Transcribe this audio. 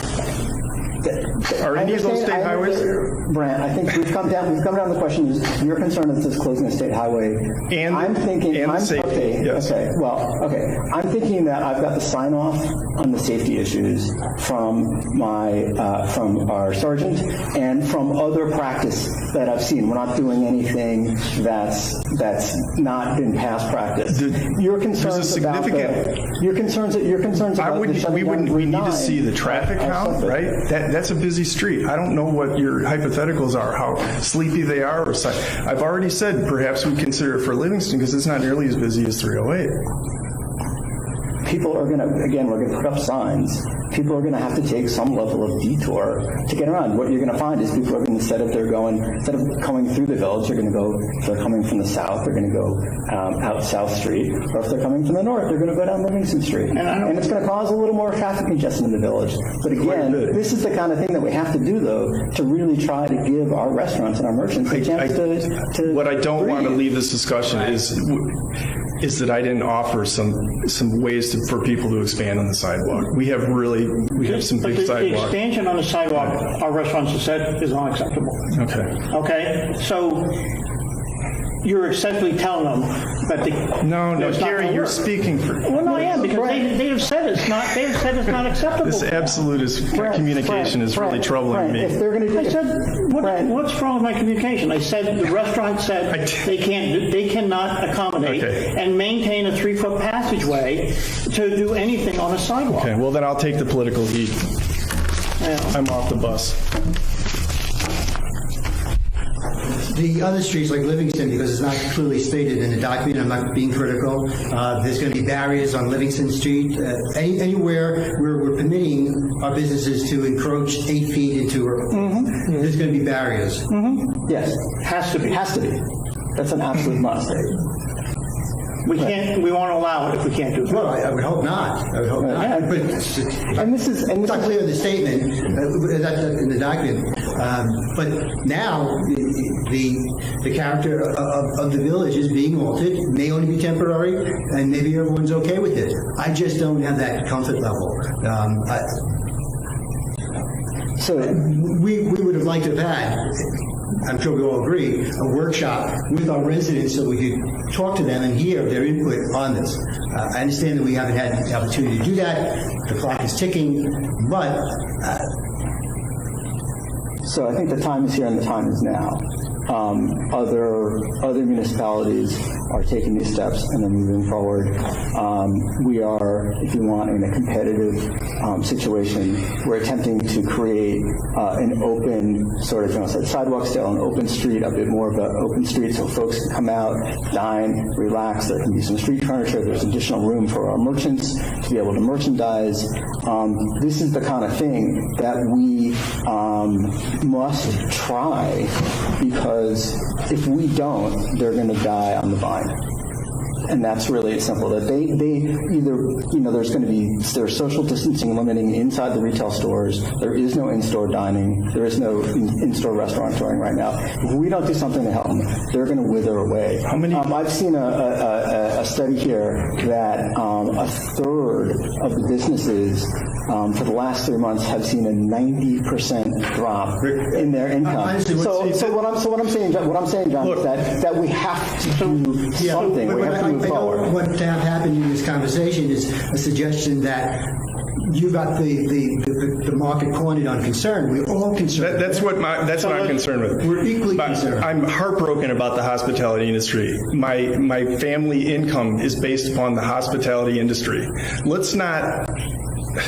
Are any of those state understand- I highways? understand, Brant, I think we've come down, we've come down to the question, is your concern is this closing a state highway? And- I'm thinking, and I'm, safety, okay, yes. okay, well, okay. I'm thinking that I've got the sign off on the safety issues from my, uh, from our sergeant and from other practice that I've seen. We're not doing anything that's, that's not been past practice. Your concerns about the, significant- your concerns, your concerns I about the would, we shutting down wouldn't, Route we need to 9 see the traffic are- are count, something. right? That, that's a busy street. I don't know what your hypotheticals are, how sleepy they are or such. I've already said perhaps we consider it for Livingston because it's not nearly as busy as 308. people are going to, again, we're going to put up signs. People are going to have to take some level of detour to get around. What you're going to find is people are going to, instead of they're going, instead of coming through the village, they're going to go, if they're coming from the south, they're going to go um, out South Street. Or if they're coming from the north, they're going to go down Livingston Street. And, it's going to cause a little more traffic congestion in the village. But again, bit. this is the kind of thing that we have to do, though, to really try to give our restaurants and our merchants a chance to, to. What I don't want to breathe. leave this discussion is, is that I didn't offer some, some ways to- for people to expand on the sidewalk. We have really, we have some But big the- the sidewalk. expansion on the sidewalk, our restaurants have said, is unacceptable. Okay. Okay, so you're essentially telling them that the. No, no, that's not Gary, gonna you're work. speaking for, Well, no, I am, because they, they have said it's not, they have said it's not acceptable. this absolute is, communication is really troubling Right, me. If they're going to do. I said, what, Brent. what's wrong with my communication? I said, the restaurant I said did- they can't, they cannot accommodate Okay. and maintain a three-foot passageway to do anything on a sidewalk. Okay, well, then I'll take the political heat. I'm off the bus. The other streets like Livingston, because it's not clearly stated in the document, I'm not being critical, uh, there's going to be barriers on Livingston Street. Uh, any- Anywhere where we're permitting our businesses to encroach eight feet into, there's going to be barriers. Mm-hmm. Yes. Has to be. Has to be. That's an absolute must. We can't, we won't allow it if we can't do it. Well, I I would hope not, I would hope Yeah. not. But it's And this is, and it's this not is, clear in the statement, uh, that- that- in the document. Um, But now, the, the character of- of, of the village is being altered, may only be temporary, and maybe everyone's okay with it. I just don't have that comfort level. Um, I- so, We, we would have liked to have had, I'm sure we all agree, a workshop with our residents so we could talk to them and hear their input on this. Uh, I understand that we haven't had the opportunity to do that, the clock is ticking, but so I think the time is here and the time is now. Um, other, other municipalities are taking these steps and they're moving forward. Um, we are, if you want, in a competitive um, situation. We're attempting to create uh, an open sort of, you know, sidewalk style, an open street, a bit more of an open street so folks can come out, dine, relax. There can be some street furniture. There's additional room for our merchants to be able to merchandise. Um, this is the kind of thing that we um, must try because if we don't, they're going to die on the vine. And that's really it simple. That they, they either, you know, there's going to be there's social distancing limiting inside the retail stores. There is no in-store dining. There is no in- in-store restaurant touring right now. If we don't do something to help them, they're going to wither away. How many- Um, I've seen a, a, a- a study here that um, a third of the businesses um, for the last three months have seen a 90% drop in their income. Honestly, what's- So, so what I'm so what I'm saying, John- what I'm saying, John, is that that we have to do something. We But have to what move I- I don't- forward. What to have happened in this conversation is a suggestion that you got the, the, the- the market cornered on concern. We're all That- concerned. That's what my, that's what I'm concerned with. We're equally But concerned. I'm heartbroken about the hospitality industry. My, my family income is based upon the hospitality industry. Let's not,